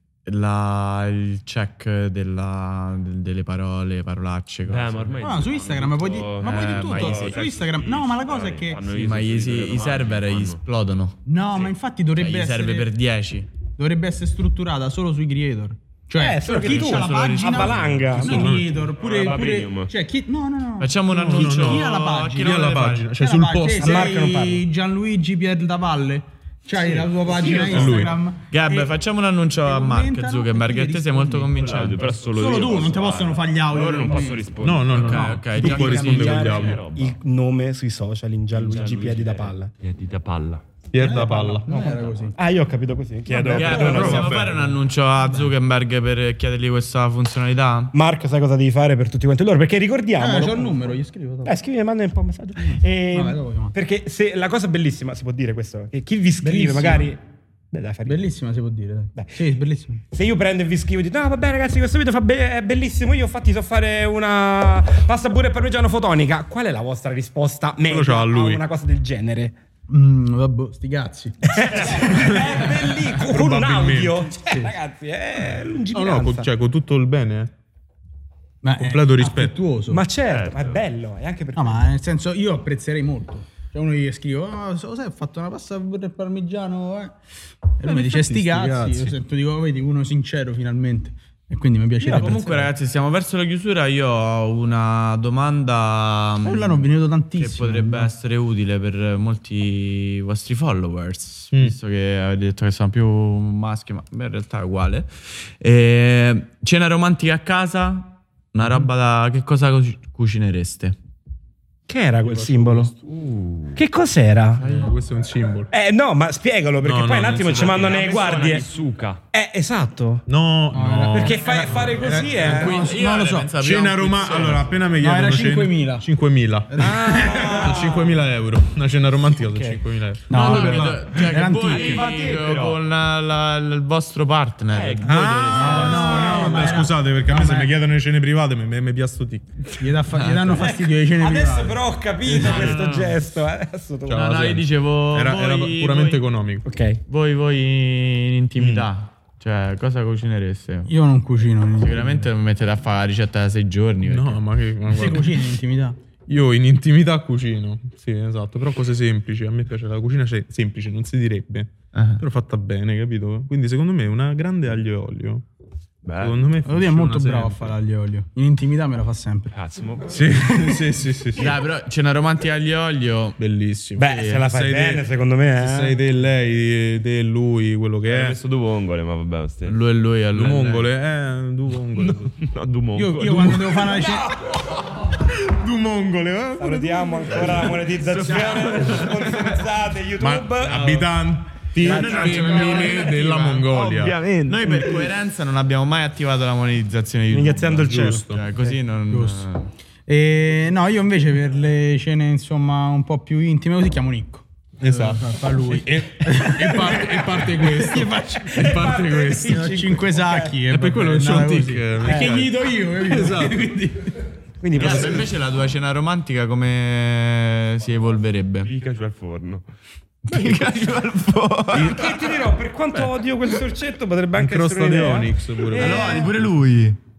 la- il check della- del- delle parole, parolacce. Cose. Eh, ma ormai Ah, su Instagram puoi di- ma puoi di Eh, tutto. ma sì. Su Instagram- no, ma la cosa è che- Sì, ma i, sì, i server gli esplodono. No, ma infatti Cioè, dovrebbe gli essere serve per 10. dovrebbe essere strutturata solo sui creator. Cioè, Eh, solo che chi tu, ha la solo pagina a valanga. Sui creator, pure, roba pure- premium. cioè chi no, no, no. Facciamo un annuncio. no. Chi ha la pagina? Chi Lì alla la pagina, pagina? C'è cioè sul la pagina, post. A Marco non Sei parla. Gianluigi Pier da Valle. C'hai la tua pagina lo so. Instagram. Gab, E- facciamo un annuncio e a Mark commentano Zuckerberg. e Che ti te sei molto rispondi. convincente. Però solo, Solo io tu, posso non ti possono fare gli audio. Eh, Ora non posso rispondere. rispondere. No, no, no. Ok, no. ok, Tu già puoi che rispondere con gli cambiare- audio. Il nome sui social in Gianluigi Piedi da Palla. Piedi da palla. Pier da palla. Non era così. Ah, io ho capito così. Chiedo. Gab, Però possiamo vabbè. fare un annuncio a Zuckerberg per chiedergli questa funzionalità? Marco, sai cosa devi fare per tutti quanti loro? Perché ricordiamo. Ah, c'ho il numero, gli scrivo. dopo. Eh, scrivi, manda un po' un messaggio. Ehm, E- Vabbè, dopo chiamo. perché se la cosa bellissima, si può dire questo, che chi vi scrive Bellissima. magari Beh, dai, fa ridere. Bellissima si può dire, dai. Beh. Sì, bellissima. Se io prendo e vi scrivo e dite, no, vabbè ragazzi, questo video fa be- è bellissimo, io infatti so fare una pasta burro e parmigiano fotonica, qual è la vostra risposta media c'ha a lui. una cosa del genere? Mm, vabbè, sti cazzi. è bellissimo, con un Probabilmente. audio. Cioè, ragazzi, è No, lungimiranza. no, con, cioè, con tutto il bene. eh. Ma Completo è rispetto. affettuoso. Ma certo, Certo. Eh, ma è bello, è anche per No, ma nel senso io apprezzerei molto. Cioè uno gli scrivo, ah, so- sai, ho fatto una pasta al parmigiano, eh. E lui mi dice, sti cazzi. Io sento, dico, "Oh, vedi, uno sincero finalmente. E quindi mi piacerebbe. Comunque, ragazzi, stiamo verso la chiusura. Io ho una domanda. mm, Eh, là non ho venuto Che tantissimo. potrebbe essere utile per molti vostri followers, Mm. visto che avete detto che sono più maschi, ma beh, in realtà è uguale. Eh, cena romantica a casa, una roba da... Che cosa cu- cucinereste? Che era quel simbolo? Che cos'era? No, questo è un simbolo. Eh no, ma spiegalo, perché No, poi no, un non attimo si ci sa. mandano le guardie. Suca. Eh, esatto. No, no. Perché fa- eh, fare così eh. è... No, Quindi non lo so. pensavo Cena abbiamo un romana. quizzone. Allora, appena No, mi chiedono era cena- 5.000. 5.000. 5.000 euro. Una cena romantica sono 5.000 euro. No, no, vabbè, no, là. cioè che Era voi antico. eh, con la- la- il vostro partner. voi dovete- Ah, no, no, Eh, scusate, perché a me se mi chiedono le cene private mi, mi, mi piasto tic. Gli, dà fa- gli danno fastidio le cene Adesso private. però ho Esatto. capito questo gesto. eh, Adesso tu... No, no, io dicevo... Era, voi- era puramente voi, economico. Ok. voi, voi in intimità, Mm. cioè cosa cucinereste? Io non cucino. in intimità. Sicuramente non mi mettete a fare la ricetta da sei giorni. perché- No, ma che. ma Si guarda. cucina in intimità. Io in intimità cucino. Sì, esatto. Però cose semplici. A me piace la cucina se- semplice, non si direbbe. Ah. Però fatta bene, capito? Quindi secondo me una grande aglio e olio. Eh, Secondo me Lo è funziona molto bravo a sempre. fare aglio e olio. In intimità me la fa sempre. Cazzo, mo- Sì, sì, sì, sì. sì. Dai, però c'è una romantica aglio e olio. Bellissimo. Beh, se la fai sei bene, te- secondo me, se eh. sei te, lei, te, lui, quello Ho che è. messo due vongole, ma vabbè, ste. Lui e lui Due allora. mongole, eh, due mongole. No, due mongole. Io, io quando devo fare una cena... Due mongole, eh. Salutiamo ancora la monetizzazione. Sponsorizzate Ma ah, YouTube. abitanti femminili della Mongolia. Ovviamente. Noi per coerenza non abbiamo mai attivato la monetizzazione di YouTube. Ringraziando il cielo. Eh, Giusto. Cioè, così non. Giusto. E no, io invece per le cene insomma un po' più intime così chiamo Nicco. Esatto. Fa lui. E, e parte, e parte questo. e parte questo. Ho cinque sacchi. eh, E per quello non c'è un tic. Perché eh. gli do io, capito? Esatto. Quindi Gabbo, invece la tua cena romantica come si evolverebbe? Pikachu al forno. Boh. Che ti dirò, per quanto odio quel sorcetto, potrebbe anche essere Crosta un'idea. Eh, Neonix pure. Allora, pure lui.